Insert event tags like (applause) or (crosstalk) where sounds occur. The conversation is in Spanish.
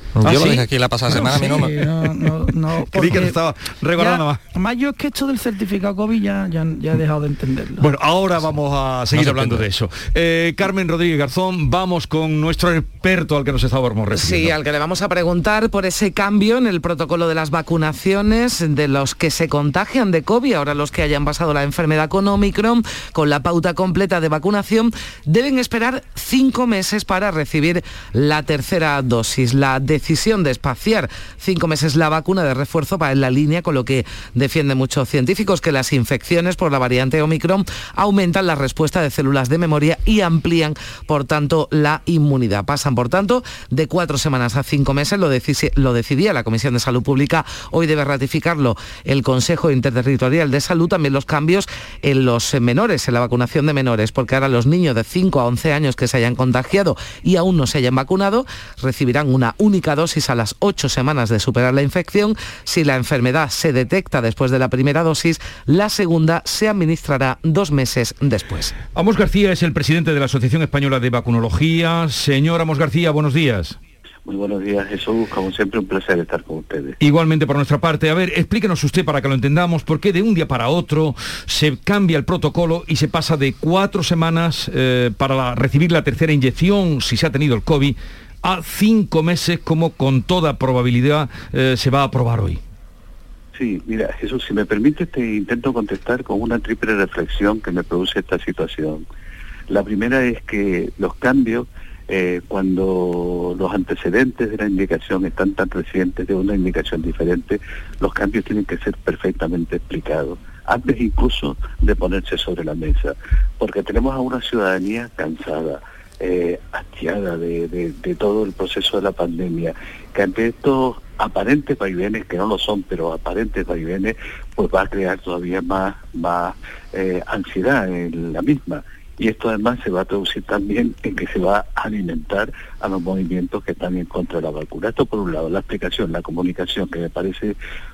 Yo ¿Ah, lo sí? dije aquí la pasada semana, a mí no me- Sí, no, no, no, (laughs) Creí que estaba recordando ya- más. Además yo es que esto del certificado COVID ya, ya, ya he dejado de entenderlo. Bueno, ahora vamos a seguir se hablando de eso. Eh, Carmen Rodríguez Garzón, vamos con nuestro experto al que nos estábamos refiriendo. Sí, al que le vamos a preguntar por ese cambio en el protocolo de las vacunaciones de los que se contagian de COVID, ahora los que hayan pasado la enfermedad con Omicron, con la pauta completa de vacunación, deben esperar cinco meses para recibir la tercera dosis. La decisión de espaciar cinco meses la vacuna de refuerzo va en la línea con lo que defienden muchos científicos, que las infecciones por la variante Omicron aumentan la respuesta de células de memoria y amplían, por tanto, la inmunidad. Pasan, por tanto, de cuatro semanas a cinco meses, lo, lo decidía la Comisión de Salud Pública, hoy debe ratificarlo el Consejo Interterritorial de Salud, también los cambios en los menores, en la vacunación de menores, porque ahora los niños de 5 a 11 años que se hayan contagiado y aún no se hayan vacunado recibirán una única dosis a las ocho semanas de superar la infección. Si la enfermedad se detecta después de la primera dosis, la segunda se administrará dos meses después. Amos García es el presidente de la Asociación Española de Vacunología. Señor Amos García, buenos días. Muy buenos días, Jesús. Como siempre, un placer estar con ustedes. Igualmente por nuestra parte. A ver, explíquenos usted para que lo entendamos, por qué de un día para otro se cambia el protocolo y se pasa de cuatro semanas eh, para la- recibir la tercera inyección, si se ha tenido el COVID, a cinco meses, como con toda probabilidad eh, se va a aprobar hoy. Sí, mira, Jesús, si me permite, te intento contestar con una triple reflexión que me produce esta situación. La primera es que los cambios, eh, cuando los antecedentes de la indicación están tan recientes de una indicación diferente, los cambios tienen que ser perfectamente explicados, antes incluso de ponerse sobre la mesa, porque tenemos a una ciudadanía cansada, eh, hastiada de, de- todo el proceso de la pandemia, que ante estos aparentes vaivenes, que no lo son, pero aparentes vaivenes, pues va a crear todavía más, más eh, ansiedad en la misma. Y esto además se va a traducir también en que se va a alimentar a los movimientos que están en contra de la vacuna. Esto por un lado, la explicación, la comunicación, que me parece